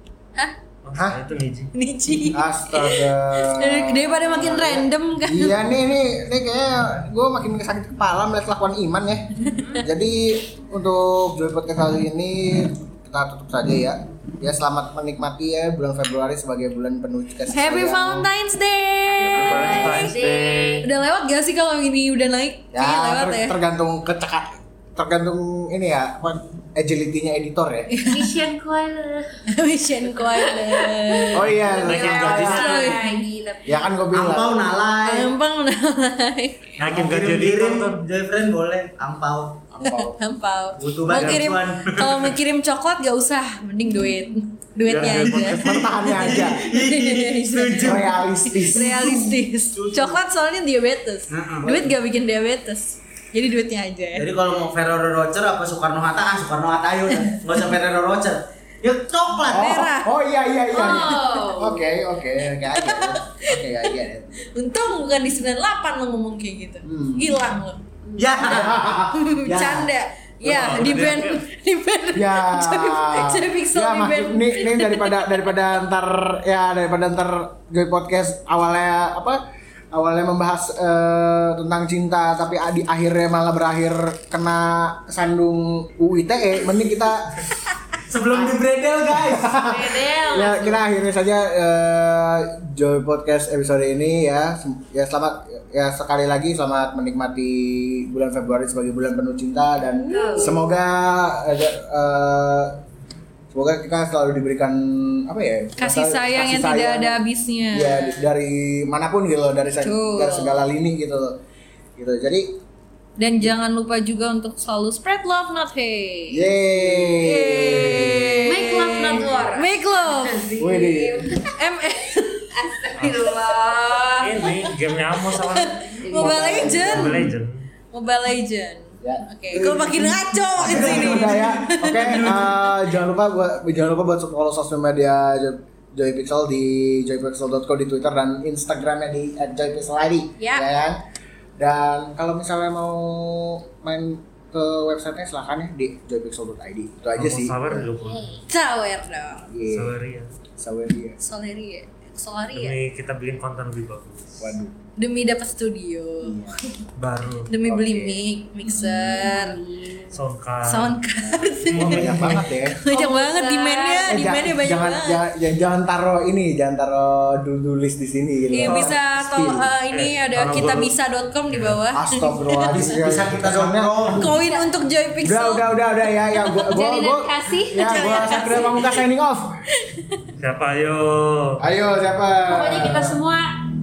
Hah? Hah? Itu Niji. Eh, Niji. Astaga. Dari- Daripada Eh, makin random kan. Iya nih nih nih kayaknya gue makin sakit kepala melihat kelakuan Iman ya. Jadi untuk Joy Podcast kali ini kita tutup saja ya. Ya selamat menikmati ya bulan Februari sebagai bulan penuh kasih Happy sayang. Valentine's Day. Valentine's Day. Udah lewat gak sih kalau ini udah naik? Ya Kayaknya Iya, lewat ter- ya. tergantung keceka tergantung ini ya apa agility-nya editor ya. Mission Choir. Mission Choir. Oh iya. Naikin iya. gajinya. Lagi tapi Ya kan gue bilang. Ampau nalai. Gampang nalai. Naikin Mau gaji editor kirim-kirim, tuh. Joyfriend boleh, ampau. Ampau. Gampang. Butuh Mau bantuan. kirim kalau mau kirim coklat gak usah, mending duit. Duitnya Biar aja. Iya, dapat Bertahannya Iya, aja. Realistis. Realistis. Coklat soalnya diabetes. Heeh. Duit gak bikin diabetes. Jadi duitnya aja. Jadi kalau mau Ferrero Rocher apa Soekarno Hatta, ah Soekarno Hatta ayo udah. Nggak usah Ferrero Rocher. Ya coklat. Oh, Merah. Oh iya iya iya. Oh. Oke oke oke aja. ya. Oke aja. Untung bukan di 98 lo ngomong kayak gitu. Hmm. Hilang lo. Ya. Ya. Canda. Ya, di band di band. Ya. jadi, jadi pixel ya, di mak- band. Ini, ini daripada daripada ntar ya daripada ntar gue podcast awalnya apa awalnya membahas eh, tentang cinta tapi di akhirnya malah berakhir kena sandung UITE E, mending kita Sebelum di bredel guys. Bedel. ya kita akhirnya saja eh, Joy Podcast episode ini ya Sem- ya selamat ya sekali lagi selamat menikmati bulan Februari sebagai bulan penuh cinta dan semoga eh, eh, semoga kita selalu diberikan apa ya Kasih rasa- sayang kasih yang tidak sayang. ada habisnya. Iya, di- dari manapun gitu loh dari, se- Betul. dari segala lini gitu loh. gitu jadi Dan jangan lupa juga untuk selalu spread love not hate. yeay Make love not war. Make love. E. Widih. ML. Astagfirullah. Ini gamenya Amos sama Mobile Legend. Mobile Legend. Mobile Legend. Ya. Oke, kalau makin ngaco di sini. udah ya. Oke, eh, jangan lupa buat jangan lupa buat follow sosial media Jo- Joy Pixel di joypixel.co di Twitter dan Instagramnya di @joypixelid. Ya. kan? Dan kalau misalnya mau main ke websitenya silahkan ya di joypixel.id. Itu aja sih. Sawer juga boleh. Tower dong. ya? Iya. Sawer ya. Oh, Sawer iya. dia. Soleria. Solaria. Demi kita bikin konten lebih bagus. Waduh. Demi dapat studio. Iya. Baru. Demi beli Oke. mic, mixer, Soundcard. sound card. Banyak banget ya. Banyak banget demandnya, Eh, jangan, demandnya banyak jangan, banget. jangan, jangan, jangan taruh ini, jangan taruh dulu list di Iya. sini gitu. Iya bisa tol Spill. eh, ini Eh, ada kalau kita gua- bisa.com di bawah. Astagfirullahaladzim. Bisa kita Kesannya- dorong. Koin untuk Joy Udah, Pixel. udah, udah, udah ya, ya, gua, gua, Jadi gua, dan kasih. ya, gua Satria Pamungkas signing off. Siapa ayo? Ayo, siapa? Pokoknya kita semua